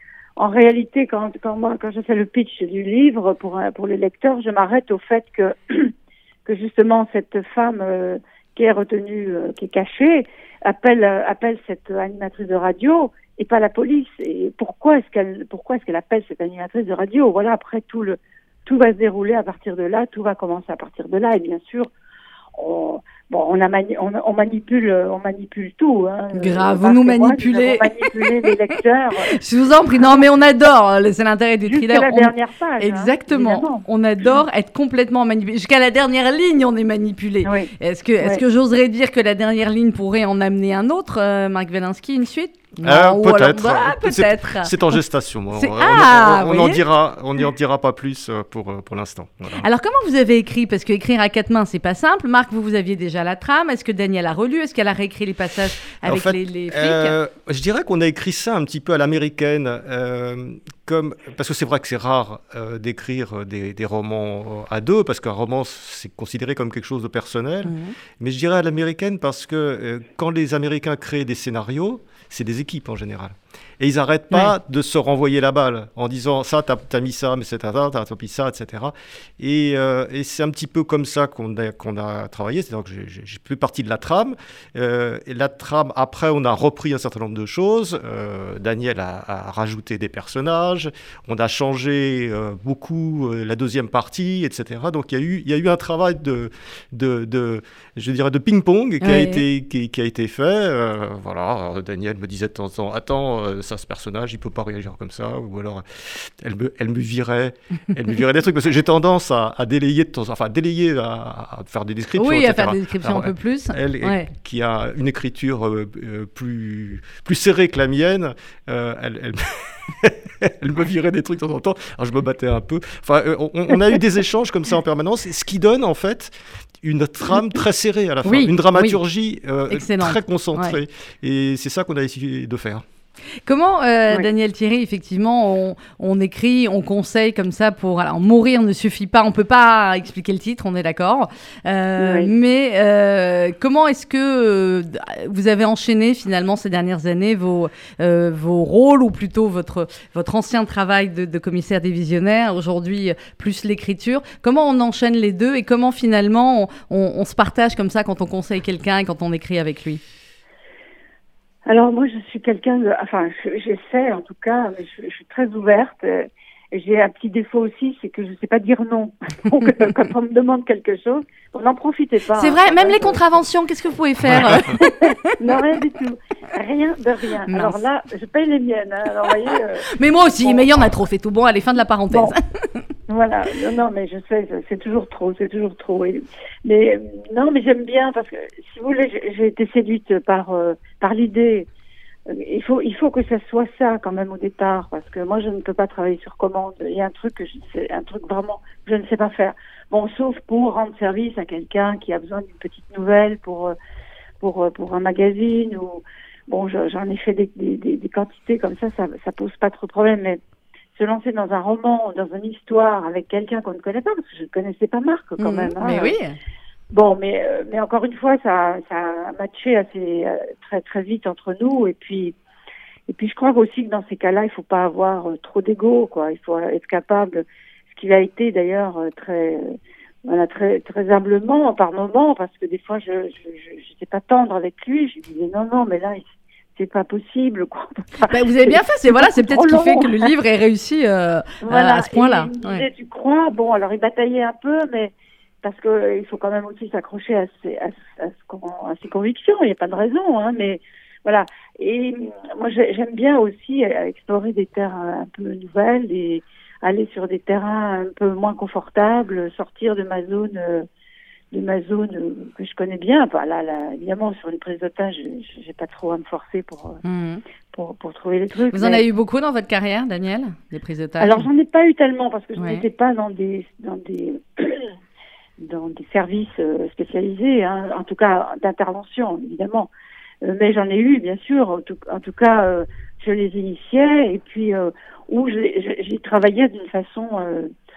En réalité, quand, quand moi, quand je fais le pitch du livre pour un- pour les lecteurs, je m'arrête au fait que que justement cette femme euh, qui est retenue, euh, qui est cachée, appelle euh, appelle cette animatrice de radio et pas la police. Et pourquoi est-ce qu'elle pourquoi est-ce qu'elle appelle cette animatrice de radio? Voilà, après tout le tout va se dérouler à partir de là, tout va commencer à partir de là, et bien sûr. On, bon, on, a mani- on, on manipule, on manipule tout. Hein. Grave, Euh, vous nous moi, manipulez. manipulé les lecteurs. Je vous en prie, non mais on adore, euh, c'est l'intérêt du Jusqu'à thriller. la On- dernière page. hein, Exactement. on adore être complètement manipulé. Jusqu'à la dernière ligne, on est manipulé. Oui. Est-ce que, est-ce Ouais. que j'oserais dire que la dernière ligne pourrait en amener un autre, euh, Marc Velinsky, une suite? Euh, peut-être. Ah, C'est- peut-être. C'est en gestation. On, on- Ah, on- on dira, on n'y en dira pas plus euh, pour, euh, pour l'instant. Voilà. Alors comment vous avez écrit? Parce que écrire à quatre mains, c'est pas simple. Marc, vous, vous aviez déjà la trame. Est-ce que Daniel a relu Est-ce qu'elle a réécrit les passages En avec fait, les, les flics Euh, je dirais qu'on a écrit ça un petit peu à l'américaine, euh, comme parce que c'est vrai que c'est rare euh, d'écrire des, des romans à deux, parce qu'un roman c'est considéré comme quelque chose de personnel. Mhm. Mais je dirais à l'américaine parce que quand les Américains créent des scénarios, c'est des équipes en général. Et ils n'arrêtent pas de se renvoyer la balle en disant ça, t'as as mis ça, mais c'est ça, t'as t'as mis ça, etc. Et, euh, et c'est un petit peu comme ça qu'on a, qu'on a travaillé. C'est-à-dire que j'ai- fait partie de la trame. Euh, et la trame, après, on a repris un certain nombre de choses. Euh, Daniel a, a rajouté des personnages. On a changé euh, beaucoup la deuxième partie, etc. Donc il y a eu, il y a eu un travail de, de, de je dirais, de ping-pong qui, a Ouais. été, qui, qui a été fait. Voilà, Daniel me disait de temps en temps, attends, ça, ce personnage, il peut pas réagir comme ça. Ou alors, elle me, elle me virait, elle me virait des trucs. Parce que j'ai tendance à, à délayer de temps, enfin, délayer à, à faire des descriptions. Oui, à faire des descriptions Alors, un peu plus. elle, Ouais. qui a une écriture euh, euh, plus, plus serrée que la mienne, euh, elle, elle, elle me virait des trucs de temps en temps. Alors je me battais un peu. Enfin, on, on a eu des échanges comme ça en permanence, ce qui donne en fait une trame très serrée à la fin, Oui, une dramaturgie euh, très concentrée. Et c'est ça qu'on a essayé de faire. Comment, euh, Oui. Daniel Thierry, effectivement, on, on écrit, on conseille comme ça pour. Alors, mourir ne suffit pas, on peut pas expliquer le titre, on est d'accord. Euh, Oui. Mais euh, comment est-ce que vous avez enchaîné finalement ces dernières années vos, vos rôles, ou plutôt votre, votre ancien travail de, de commissaire divisionnaire, aujourd'hui plus l'écriture? Comment on enchaîne les deux et comment finalement on, on- on se partage comme ça quand on conseille quelqu'un et quand on écrit avec lui? Alors moi, je suis quelqu'un de, enfin, je- j'essaie en tout cas, mais je, je suis très ouverte. J'ai un petit défaut aussi, c'est que je ne sais pas dire non. Donc, euh, quand on me demande quelque chose, on n'en profitez pas. C'est hein, vrai, quand même les contraventions, qu'est-ce que vous pouvez faire Non, rien du tout. Rien de rien. Mince. Alors là, je paye les miennes. hein. Alors, voyez, euh, Mais moi aussi, Bon. mais il y en a trop fait tout. Bon, allez, fin de la parenthèse. Bon. Voilà. Non, non, mais je sais, c'est toujours trop, c'est toujours trop. Mais non, mais j'aime bien parce que, si vous voulez, j'ai été séduite par euh, par l'idée. Il faut, il faut que ça soit ça quand même au départ, parce que moi je ne peux pas travailler sur commande. Il y a un truc que je un truc vraiment que je ne sais pas faire. Bon, sauf pour rendre service à quelqu'un qui a besoin d'une petite nouvelle pour euh, pour euh, pour un magazine ou bon, je- j'en ai fait des, des, des, quantités comme ça, ça ça pose pas trop de problème. Se lancer dans un roman, dans une histoire avec quelqu'un qu'on ne connaît pas, parce que je ne connaissais pas Marc quand Mhm. même. hein. Mais oui. Bon, mais euh, mais encore une fois, ça ça a matché assez euh, très très vite entre nous et puis et puis je crois aussi que dans ces cas-là, il faut pas avoir euh, trop d'ego, quoi. Il faut être capable, ce qu'il a été d'ailleurs très voilà très très humblement par moments, parce que des fois je je je- j'étais pas tendre avec lui, je lui disais non non, mais là il- c'est pas possible, quoi. Bah, vous avez bien fait, c'est voilà, c'est peut-être ce qui fait que le livre est réussi euh, Voilà. à ce point-là. Ouais. tu crois? Bon, alors il bataillait un peu, mais parce que euh, il faut quand même aussi s'accrocher à ses, à, ses convictions. Il n'y a pas de raison, hein, mais voilà. Et euh, moi, j'ai- j'aime bien aussi euh, explorer des terres euh, un peu nouvelles et aller sur des terrains un peu moins confortables, sortir de ma zone. De ma zone euh, que je connais bien. Enfin, là, là, évidemment, sur les prises d'otages, je- j'ai pas trop à me forcer pour, euh, Mhm. pour, pour trouver les trucs. Vous en avez eu beaucoup dans votre carrière, Daniel Des prises de alors j'en ai pas eu tellement parce que je Ouais. n'étais pas dans des dans des dans des services euh, spécialisés, hein, en tout cas d'intervention évidemment. Mais j'en ai eu bien sûr. En tout, en tout cas, je les initiais et puis euh, où j'ai travaillé d'une façon euh,